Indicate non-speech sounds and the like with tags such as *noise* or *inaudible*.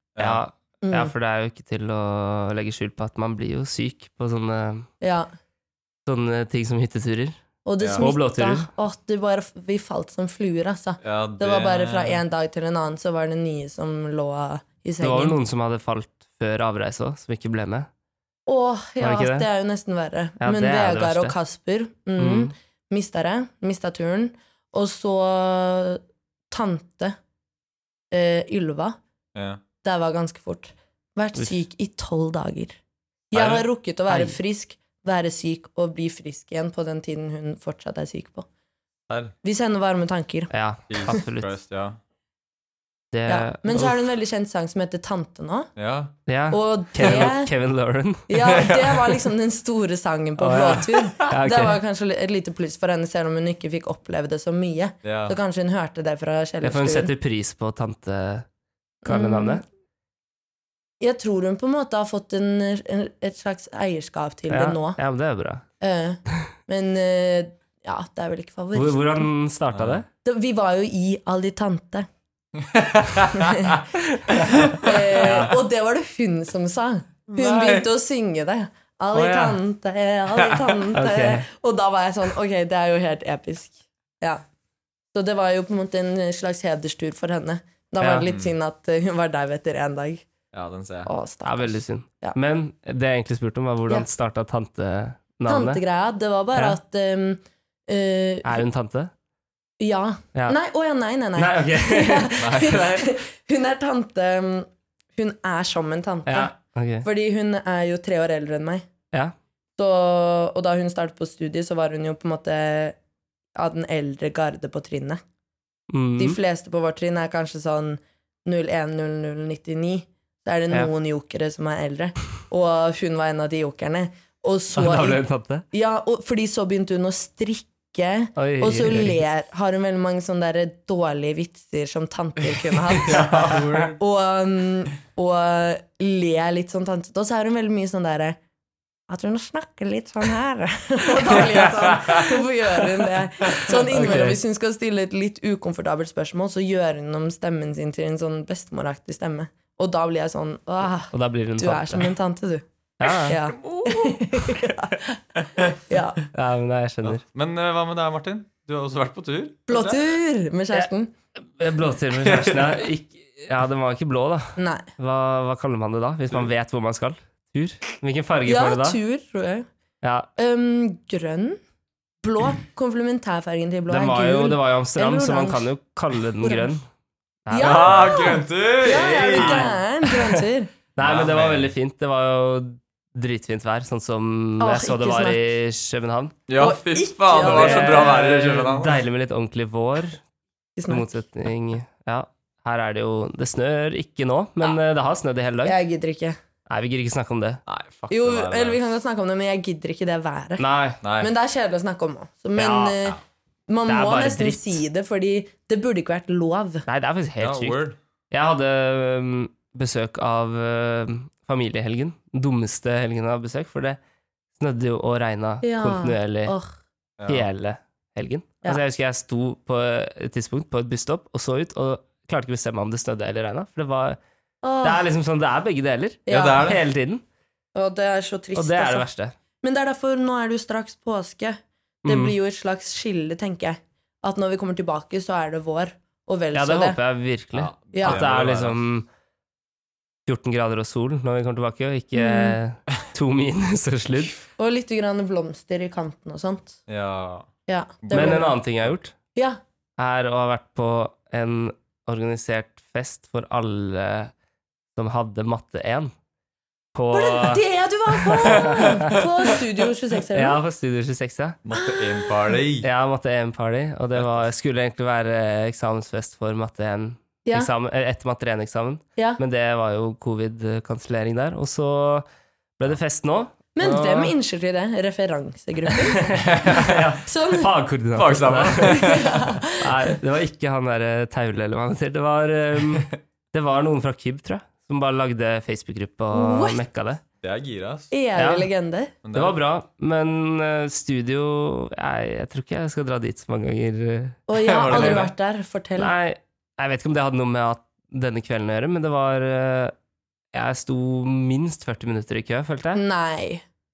Ja, Mm, ja, for det er jo ikke til å legge skjul på at man blir jo syk på sånne, ja. sånne ting som hytteturer. Og det Ja. Og smitta. blåturer. Åh, det bare, vi falt som fluer, altså. Ja, Det var bare fra en dag til en annen, så var det nye som lå i Det var sengen. vel noen som hadde falt før avreise òg, som ikke ble med. Åh, ja, Var det det, ikke det? er jo nesten verre. Ja, Men det er det Vegard og verste. Kasper mm, Mm. mista det. Mista turen. Og så tante eh, Ylva. Ja. Det var ganske fort. Vært Uff. syk i tolv dager. Jeg Er det- har rukket å Ei. være frisk, være syk og bli frisk igjen på den tiden hun fortsatt er syk på. Der. Vi sender varme tanker. Ja, Jesus absolutt. Christ, ja. Det, Ja. Men så er det en veldig kjent sang som heter Tante nå. ja. ja. Og Ah, Kevin, det, Kevin Lauren. *laughs* ja, det var liksom den store sangen på Å, ja. blåtur. Ja, *laughs* ok. Det var kanskje li- et lite pluss for henne, selv om hun ikke fikk oppleve det så mye. Ja. Så kanskje hun hørte det fra Ja, for hun kjellerstuen. setter pris på tante Hva er det navnet? Mm, Jeg tror hun på en måte har fått en, en, et slags eierskap til Ja, det nå. ja, men det er bra. Eh, men eh, ja, det er vel ikke Hvor, favoritt. hvordan starta det? Da- Vi var jo i *laughs* Ali Tante. Eh, og det var det hun som sa. Hun Nei. begynte å synge det. Ali Å, ja. Tante, Ali Tante. *laughs* Ok. Og da var jeg sånn Ok, det er jo helt episk. Ja. Så det var jo på en måte en slags hederstur for henne. Da var Ja. det litt synd at eh, hun var dau etter én dag. ja, den ser jeg. Å, Det er stakkars. veldig synd. Ja. Men det jeg egentlig spurte om, var Ja. hvordan starta tantenavnet? Tantegreia, det var Ja. bare at um, eh, Er hun tante? Ja. Ja. Nei, å ja, nei, nei, *laughs* nei. Nei, ok. *laughs* hun, *laughs* hun er tante um, Hun er som en tante. ja, ok. Fordi hun er jo tre år eldre enn meg. Ja. Så, og da hun startet på studiet, så var hun jo på en måte av den eldre garde på trinnet. Mm. De fleste på vårt trinn er kanskje sånn 010099. Så er det Ja. noen jokere som er eldre. Og hun var en av de jokerne. Og så, *laughs* *laughs* Da ble hun tante? ja, og, fordi så begynte hun å strikke. Oi. Og så ler, har hun veldig mange sånne der dårlige vitser som tanter *laughs* kunne hatt. og, um, og ler litt sånn tantete. Og så er hun veldig mye sånn derre At hun snakker litt sånn her. *laughs* og da blir jeg sånn Hvorfor gjør hun det? Sånn innimellom Ok. hvis hun skal stille et litt ukomfortabelt spørsmål, så gjør hun om stemmen sin til en sånn bestemoraktig stemme. Og da blir jeg sånn Åh, *laughs* Og da blir hun du er som tante. en tante, du. Ja, Mm, ja. Ja. *laughs* *laughs* ja. ja, men jeg skjønner. Men eh, hva med deg, Martin? Du har også vært på tur. Blåtur med kjæresten. Blåtur med kjæresten, ja. Ikk- Ja, den var ikke blå, da. Nei. Hva, hva kaller man det da, hvis man vet hvor man skal? Tur? Hvilken farge Ja, får det da? tur, tror jeg. Ja, Um, grønn. Blå. Komplementærfargen til blå den var er jo, gul. det var jo Amsterdam, Eller så man oransje. kan jo kalle den Oransje. grønn. Nei, Ja! Ja, grønntur! Ja, er du Hey! gæren? Grønntur. Nei, men det var Ja, men- veldig fint. Det var jo dritfint vær, sånn som Åh, jeg så det ikke var i København. Ja, Og fy ikke faen, det var så bra vær i Eh, København. Deilig med litt ordentlig vår, *laughs* Ikke i snakk. motsetning Ja, her er det jo Det snør ikke nå, men eh, det har snødd i hele dag. Jeg gidder ikke. Nei, vi gidder ikke snakke om det. Nei, fuck Jo, det der, eller vi ass. kan godt snakke om det, men jeg gidder ikke det været. Nei. Nei. Men det er kjedelig å snakke om òg. Men Ja, eh, ja. man Det er må bare nesten dritt. si det, fordi det burde ikke vært lov. Nei, det er faktisk ja, helt sykt. word. Jeg hadde øhm, besøk av øhm, familiehelgen. Den Dummeste helgen jeg har besøk, for det snødde jo og regna Ja. kontinuerlig Åh, Ja. hele helgen. Ja. Altså Jeg husker jeg sto på et tidspunkt på et busstopp og så ut, og klarte ikke å bestemme om det snødde eller regna. For det, var, åh. det er liksom sånn, det er begge deler. Ja, det er det. Hele tiden. Og det er så trist, Og det er det altså. verste. Men det er derfor nå er det jo straks påske. Det Mm. blir jo et slags skille, tenker jeg. At når vi kommer tilbake, så er det vår. Og vel Ja, det så det. håper jeg virkelig. Ja. At det må er være. liksom 14 grader og sol når vi kommer tilbake, og ikke Mm. *laughs* to minus og sludd. Og litt grann blomster i kanten og sånt. Ja. Ja, det Men blir en bra. annen ting jeg har gjort, Ja. er å ha vært på en organisert fest for alle som hadde matte 1. På Var det det du var *laughs* på? På Studio 26 eller Ja, noe? på Studio 26, ja. Matte 1-party. *laughs* Ja, matte 1-party. Og det var, skulle egentlig være eksamensfest for matte 1 Ja. eksamen, eller etter matte 1-eksamen, Ja. men det var jo covid-kansellering der. Og så ble det fest nå. Men Og- hvem innskyldte *laughs* det? Referansegruppen? Som Fagkoordinator. Fagsammen. *laughs* Nei, det var ikke han der eh, Taule eller hva han heter. Det var, eh, det var noen fra KIB, tror jeg, som bare lagde Facebook-gruppe og What? mekka det. Det er gira, ass. evig Ja. legende. Men Det var bra, men eh, studio Nei, jeg tror ikke jeg skal dra dit så mange ganger. eh. Og *laughs* jeg har Var det aldri det? vært der. Fortell. Nei, jeg vet ikke om det hadde noe med at denne kvelden å gjøre, men det var eh, Jeg sto minst 40 minutter i kø, følte jeg. Nei.